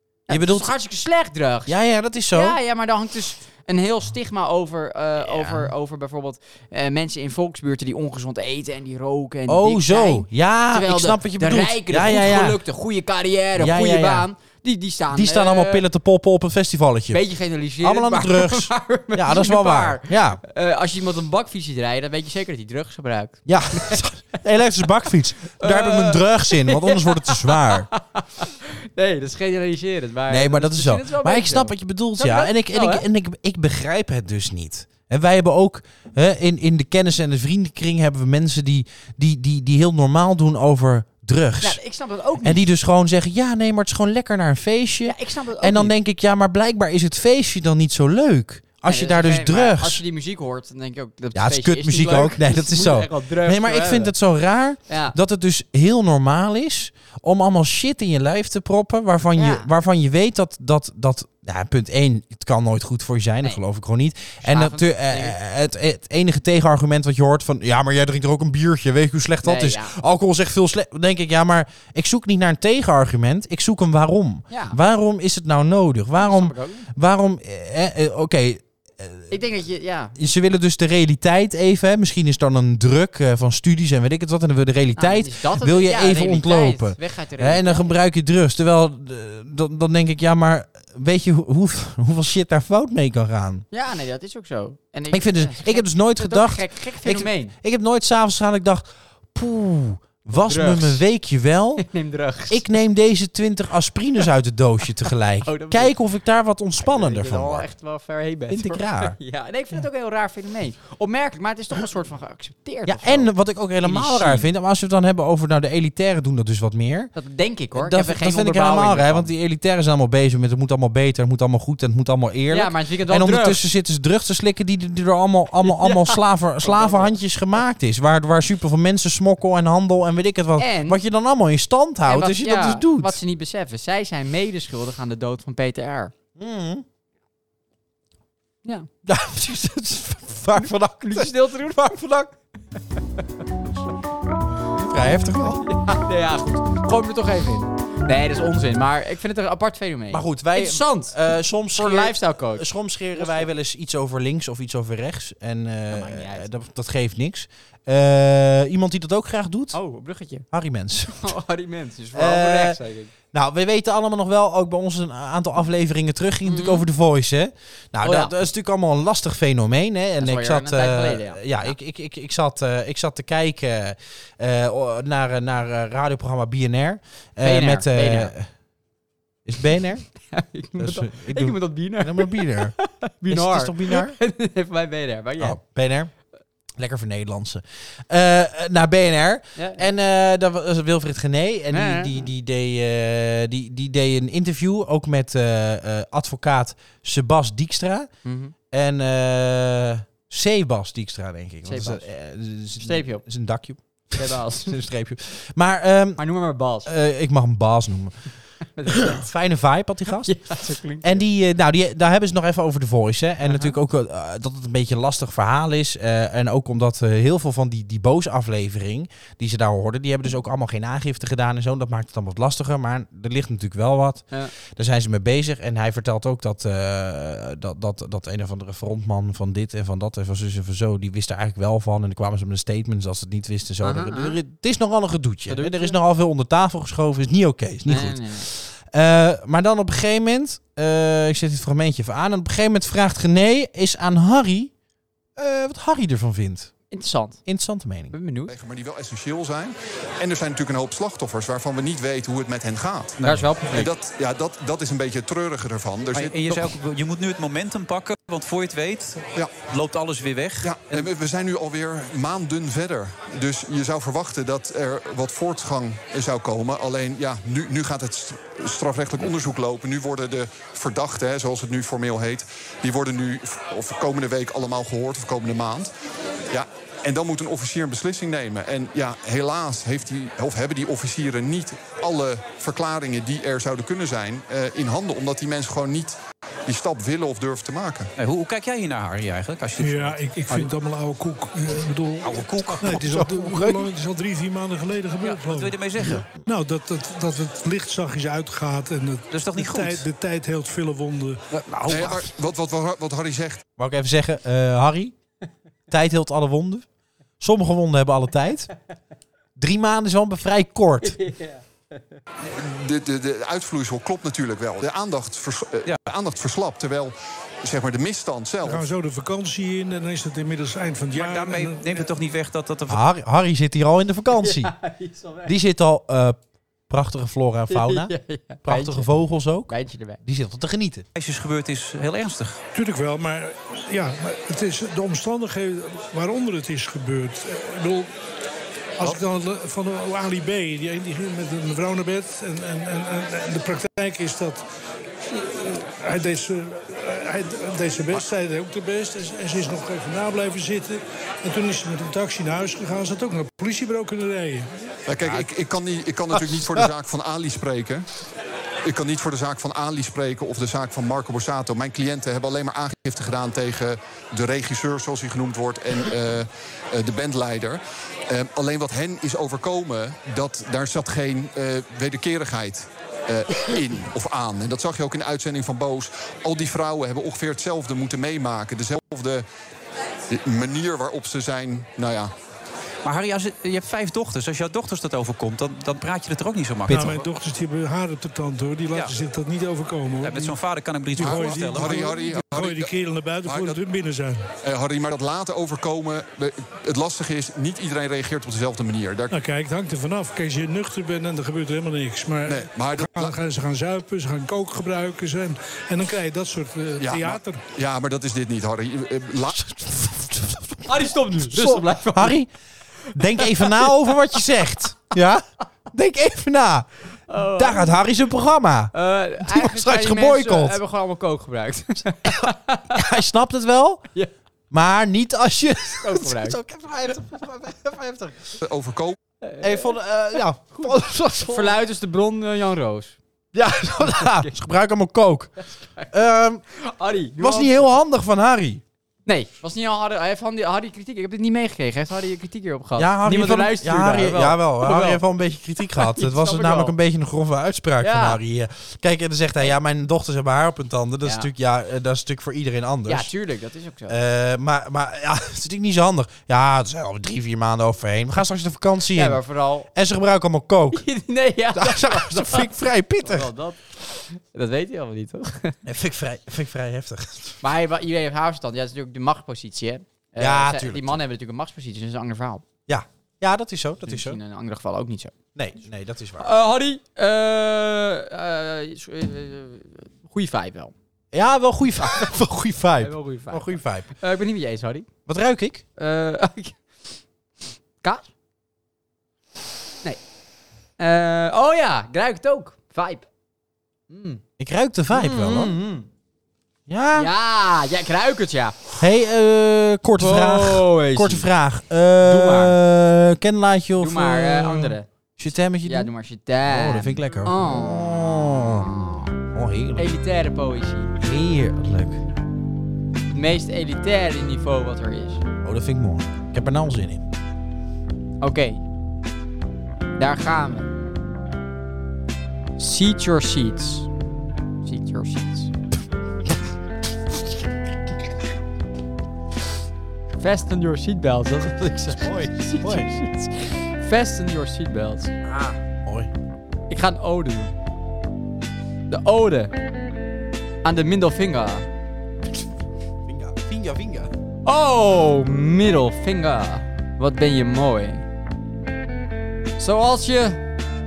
het Je is bedoelt... toch hartstikke slecht drugs. Ja, ja, dat is zo. Ja, ja, maar daar hangt dus een heel stigma over. eh, over, over bijvoorbeeld eh, mensen in volksbuurten die ongezond eten en die roken. En die oh, dik zo. zijn. Ja, Terwijl ik de- snap wat je de bedoelt. rijken, de ja, goed ja, ja. gelukte, goede carrière, Ja, goede ja, ja. baan. Die, die staan, Die staan eh, allemaal pillen te poppen op een festivalletje. Beetje generaliserend. Allemaal aan de maar- drugs. maar we Ja, dat is zien wel een waar. paar. Ja, Eh, als je iemand een bakfiets ziet rijden, dan weet je zeker dat hij drugs gebruikt. ja. elektrische bakfiets. Daar heb ik Eh. mijn drugs in, want anders wordt het te zwaar. Nee, dat is generaliserend. Maar Nee, maar dat is misschien zo. het wel een Maar ik beetje snap zo. wat je bedoelt, Snap je ja. dat? En ik, en Wel, ik, hè? en ik, ik begrijp het dus niet. En wij hebben ook, hè, in, in de kennis- en de vriendenkring hebben we mensen die, die, die, die heel normaal doen over drugs. Ja, ik snap dat ook niet. En die dus gewoon zeggen, ja nee, maar het is gewoon lekker naar een feestje. Ja, ik snap dat ook en dan niet. denk ik, ja, maar blijkbaar is het feestje dan niet zo leuk. Als Nee, je dat daar is dus oké, maar drugs... Als je die muziek hoort, dan denk je ook... Dat Ja, het is feestje niet kutmuziek leuk. ook. Nee, dat Dus je is moet zo. echt wel drugs Nee, maar ik vind hebben. het zo raar Ja. dat het dus heel normaal is om allemaal shit in je lijf te proppen. Waarvan, je, Ja. waarvan je weet dat, dat, dat nou, punt 1, het kan nooit goed voor je zijn. Dat Nee. geloof ik gewoon niet. En S'avonds, natu- eh, denk ik. het, het enige tegenargument wat je hoort van... Ja, maar jij drinkt er ook een biertje. Weet je hoe slecht dat Nee, is? ja. Alcohol is echt veel slecht. Dan denk ik, ja, maar ik zoek niet naar een tegenargument. Ik zoek een waarom. Ja. Waarom is het nou nodig? Waarom Snap ik ook niet. waarom. eh, eh, Oké, Ik denk dat je, ja. Nou, Ze willen dus de realiteit even, hè, misschien is dan een druk eh, van studies en weet ik het wat, en dan wil je de Nou, realiteit. is dat het? wil je Ja, even realiteit. ontlopen. Weg uit de hè, en realiteit. dan gebruik je drugs. Terwijl, eh, dan, dan denk ik, ja, maar weet je hoe, hoe, hoeveel shit daar fout mee kan gaan? Ja, nee, dat is ook zo. En Ik, vind dus, ja, ik heb dus nooit dat is ook gedacht, Gek, gek fenomeen. Ik, ik heb nooit s'avonds gegaan dat ik dacht, poeh, was me Drugs. mijn weekje wel. neem drugs. Ik neem deze 20 aspirines uit het doosje tegelijk. Oh, dat Kijk of ik daar wat Ik ontspannender denk dat van je er al word. echt wel ver heen bent. Vind ik hoor. raar. Ja, nee, ik vind het ook een heel raar fenomeen. Opmerkelijk, maar het is toch een soort van geaccepteerd. Ja, of zo. en wat ik ook helemaal Energie. raar vind, maar als we het dan hebben over, nou, de elitairen doen dat dus wat meer. Dat denk ik hoor. dat ik heb er geen dat vind ik helemaal onderbouwing raar, van. want die elitairen zijn allemaal bezig met het moet allemaal beter, het moet allemaal goed en het moet allemaal eerlijk. Ja, maar het weekend wel en druk. ondertussen zitten ze drugs te slikken die, die er allemaal, allemaal, allemaal slaven, slavenhandjes gemaakt is. Waar, waar super veel mensen smokkel en handel en weet ik het wat. En- wat je dan allemaal in stand En houdt wat- als je ja, dat dus doet. Wat ze niet beseffen. Zij zijn medeschuldig aan de dood van Peter R. Mm. Ja. Ja, precies. Dat is vaak vanaf Luutje stil te doen. Maar vlak. vrij heftig wel. Ja, nee, ja, goed. Gooi me er toch even in. Nee, dat is onzin. Maar ik vind het een apart fenomeen. Maar goed, wij... Interessant. eh, soms voor een scheer- lifestyle coach. Soms scheren wij wel eens iets over links of iets over rechts. En eh, Dat maakt niet uit. dat, dat geeft niks. Eh, iemand die dat ook graag doet? Oh, een bruggetje. Harry Mens. Oh, die mens. Dus vooral Eh, relaxed, denk ik. Nou, we weten allemaal nog wel, ook bij ons een aantal afleveringen terug, ging het natuurlijk over The Voice, hè? Nou, Mhm. Oh, ja. dat, dat is natuurlijk allemaal een lastig fenomeen, hè? En is ik alweer zat, een tijd eh, geleden, ja. Ja. Ik, ik, ik, ik, zat, eh, ik zat te kijken eh, o- naar, eh, naar eh, radioprogramma BNR. eh, BNR, met, eh, BNR. Is BNR? ik Dat noem is, dat, eh, ik ik doe noem dat binair. alleen maar BNR. Is, Binair. is toch BNR? Even bij BNR. Maar ja. Oh, BNR. Lekker voor Nederlandse. Eh, naar BNR. Ja. En eh dat was Wilfried Gené. En Ja, ja. die, die, die, deed, eh, die, die deed een interview ook met eh, eh, advocaat Sebas Dijkstra. Mhm. En eh Sebas Dijkstra, denk ik. Want dat Sebas. is, een- eh, is een- Streepje op. is een dakje. Twee baas. is een streepje. Maar ehm, Maar noem maar maar Bas. eh, ik mag hem baas noemen. Met een Z. Fijne vibe had die gast. ja, zo klinkt En die, eh, nou, die, daar hebben ze nog even over de voice. Hè? En Aha. natuurlijk ook eh, dat het een beetje een lastig verhaal is. eh, en ook omdat eh, heel veel van die, die boze aflevering die ze daar hoorden, die hebben dus ook allemaal geen aangifte gedaan en zo. En Dat maakt het dan wat lastiger. Maar er ligt natuurlijk wel wat. Ja. Daar zijn ze mee bezig. En hij vertelt ook dat, eh, dat, dat, dat een of andere frontman van dit en van dat en van zus en van zo, die wist er eigenlijk wel van. En dan kwamen ze met een statement als ze het niet wisten. Zo. Aha, Er- aha. er- het is nogal een gedoetje. Gedoetje. Er is nogal veel onder tafel geschoven. Is niet oké. Is niet Nee, goed. nee, nee. Eh, maar dan op een gegeven moment, eh, ik zet dit fragmentje even aan. En op een gegeven moment vraagt Gené is aan Harry eh, wat Harry ervan vindt. Interessant. Interessante mening. Ben benieuwd. maar die wel essentieel zijn. En er zijn natuurlijk een hoop slachtoffers waarvan we niet weten hoe het met hen gaat. Daar is wel En publiek. dat, ja, dat, dat is een beetje het treurige ervan. Er Maar je, zit en je, nog- zei ook, je moet nu het momentum pakken, want voor je het weet Ja. loopt alles weer weg. ja, en we- we zijn nu alweer maanden verder. Dus je zou verwachten dat er wat voortgang zou komen. Alleen ja, nu, nu gaat het st- strafrechtelijk onderzoek lopen. Nu worden de verdachten, hè, zoals het nu formeel heet... die worden nu v- of komende week allemaal gehoord of komende maand. Ja, en dan moet een officier een beslissing nemen. En ja, helaas heeft die, of hebben die officieren niet alle verklaringen die er zouden kunnen zijn eh, in handen. Omdat die mensen gewoon niet die stap willen of durven te maken. Nee, Eh, hoe, hoe kijk jij hier naar Harry eigenlijk? Als je Ja, ik, ik vind het allemaal oude koek. Eh, Ik bedoel, Ah, oude koek. nee, het, is al, hoe lang- het is al drie, vier maanden geleden gebeurd. Wat geloof wil je ik. ermee zeggen? Nou, dat, dat, dat het licht zachtjes uitgaat. En het, dat is toch niet de goed? Tijd, de tijd heelt vele wonden. Nou, Nee, maar wat, wat, wat, wat Harry zegt, Mag ik even zeggen, eh, Harry, tijd heelt alle wonden. Sommige wonden hebben alle tijd. Drie maanden is wel een vrij kort. de, de, de uitvloeisel klopt natuurlijk wel. De aandacht, vers, eh, Ja. de aandacht verslapt, terwijl zeg maar, de misstand zelf... We gaan zo de vakantie in en dan is het inmiddels eind van het jaar. daarmee en dan- neemt het toch niet weg dat dat... een- Harry, Harry zit hier al in de vakantie. Die zit al, eh, prachtige flora en fauna, Ja, ja. prachtige Bijtje. vogels ook. Bijtje erbij. Die zit al te genieten. meisjes gebeurd is heel ernstig. Tuurlijk wel, maar, ja, maar het is de omstandigheden waaronder het is gebeurd. Eh, Ik bedoel, als ik dan van Ali B, die, die ging met een mevrouw naar bed. En, en, en, en- en de praktijk is dat eh, hij deed zijn, hij deed zijn best, zij deed ook de best. En, ze- en ze is nog even na blijven zitten. En toen is ze met een taxi naar huis gegaan. Ze had ook naar het politiebureau kunnen rijden. Nou, kijk, ik, ik, kan niet, ik kan natuurlijk niet voor de zaak van Ali spreken. Ik kan niet voor de zaak van Ali spreken of de zaak van Marco Borsato. Mijn cliënten hebben alleen maar aangifte gedaan tegen de regisseur, zoals hij genoemd wordt, en eh, eh, de bandleider. Eh, alleen wat hen is overkomen, dat, daar zat geen eh, wederkerigheid eh, in of aan. En dat zag je ook in de uitzending van Boos. Al die vrouwen hebben ongeveer hetzelfde moeten meemaken. Dezelfde eh, manier waarop ze zijn, nou ja, Maar Harry, als je, je hebt vijf dochters. Als jouw dochters dat overkomt, dan, dan praat je het er ook niet zo Nou, makkelijk mijn dochters die hebben haar op de tand hoor. Die laten Ja. zich dat niet overkomen. Hoor. over. Ja, met zo'n vader kan ik me er iets die bij gooien die, voorstellen. Harry, die- Harry, die Harry, gooien die kerel naar buiten Harry, voordat dat- hun binnen zijn. Eh, Harry, maar dat laten overkomen. we- Het lastige is, niet iedereen reageert op dezelfde manier. Daar, Nou kijk, het hangt er vanaf. Kijk, als je nuchter bent en er gebeurt er helemaal niks. Maar, Nee, maar dat- gaan- gaan- ze gaan zuipen, ze gaan kook gebruiken. Ze, en, en dan krijg je dat soort eh, ja, theater. Maar, ja, maar dat is dit niet, Harry. Eh, la- Harry, stop Ah, nu. Rustig Stop. blijven. Harry, denk even na over wat je zegt. Ja? Denk even na. Daar gaat Harry zijn programma. Eh, eigenlijk straks zijn die geboycott. mensen, eh, hebben gewoon allemaal kook gebruikt. Hij snapt het wel, ja, maar niet als je... kook gebruikt. Zo, even heftig, even heftig. overkomen. Even, eh, ja. Verluid is de bron eh, Jan Roos. Ja, zo, ja, ze gebruiken allemaal kook. Ehm, Harry. nu was al- niet heel handig van Harry. Nee, was niet al Harry, hij heeft Harry, Harry kritiek. Ik heb dit niet meegekregen. Hij heeft Harry kritiek hierop gehad. Ja, Harry Niemand van, luistert ja, Harry, daar, wel. Jawel, Jawel. Harry heeft wel een beetje kritiek gehad. Ja, het was snap ik namelijk wel. een beetje een grove uitspraak Ja. van Harry. eh. Kijk, en dan zegt hij, ja, mijn dochters hebben haar op hun tanden. Ja. Dat, is natuurlijk, ja, eh, dat is natuurlijk voor iedereen anders. Ja, tuurlijk, dat is ook zo. Eh, maar, maar ja, het is natuurlijk niet zo handig. Ja, het zijn al drie, vier maanden overheen. We gaan straks de vakantie ja, in. maar vooral. En ze gebruiken allemaal kook. nee, ja. Dat vind ik vrij pittig. Vooral dat. Dat weet hij allemaal niet, toch? Dat vind ik vrij, vind ik vrij heftig. Maar hij, wa- iedereen heeft haar verstand. Ja, dat is natuurlijk de machtspositie, hè? Eh, Ja, zij- tuurlijk. Die mannen hebben natuurlijk een machtspositie, dus dat is een ander verhaal. Ja, ja dat is zo. Dat is zo. Misschien in andere gevallen ook niet zo. Nee, nee, dat is waar. Eh, Harry, eh, eh, so- eh, eh, goeie vibe wel. Ja, wel goede vibe. wel goede vibe. wel goede vibe. Wel goede vibe. Eh, ik ben niet met je eens, Harry. Wat ruik ik? Eh, kaas? Nee. Eh, oh ja, ik ruik het ook. Vibe. Mm. Ik ruik de vibe wel, hoor. Mm-hmm. Ja. Ja, ja, ik ruik het, ja. hey, eh, korte vraag. Oh, Hazy. Korte vraag. Eh Doe Kenlaatje of... Doe maar eh, eh, andere. Chitammetje Ja, doen? doe maar shit. Oh, dat vind ik lekker. Oh, oh heerlijk. Elitaire poëzie. Heerlijk. Het meest elitaire niveau wat er is. Oh, dat vind ik mooi. Ik heb er nou al zin in. Oké. Daar gaan we. Seat your seats. Seat your seats. Fasten your seatbelts, dat is wat ik zeg. Mooi. Seat your Mooi. Ah, seats. Fasten your seatbelts. Mooi. Ik ga een ode doen. De ode aan de middelvinger. Vinga, vinga, vinga. Oh, middelvinger. Wat ben je mooi. Zoals je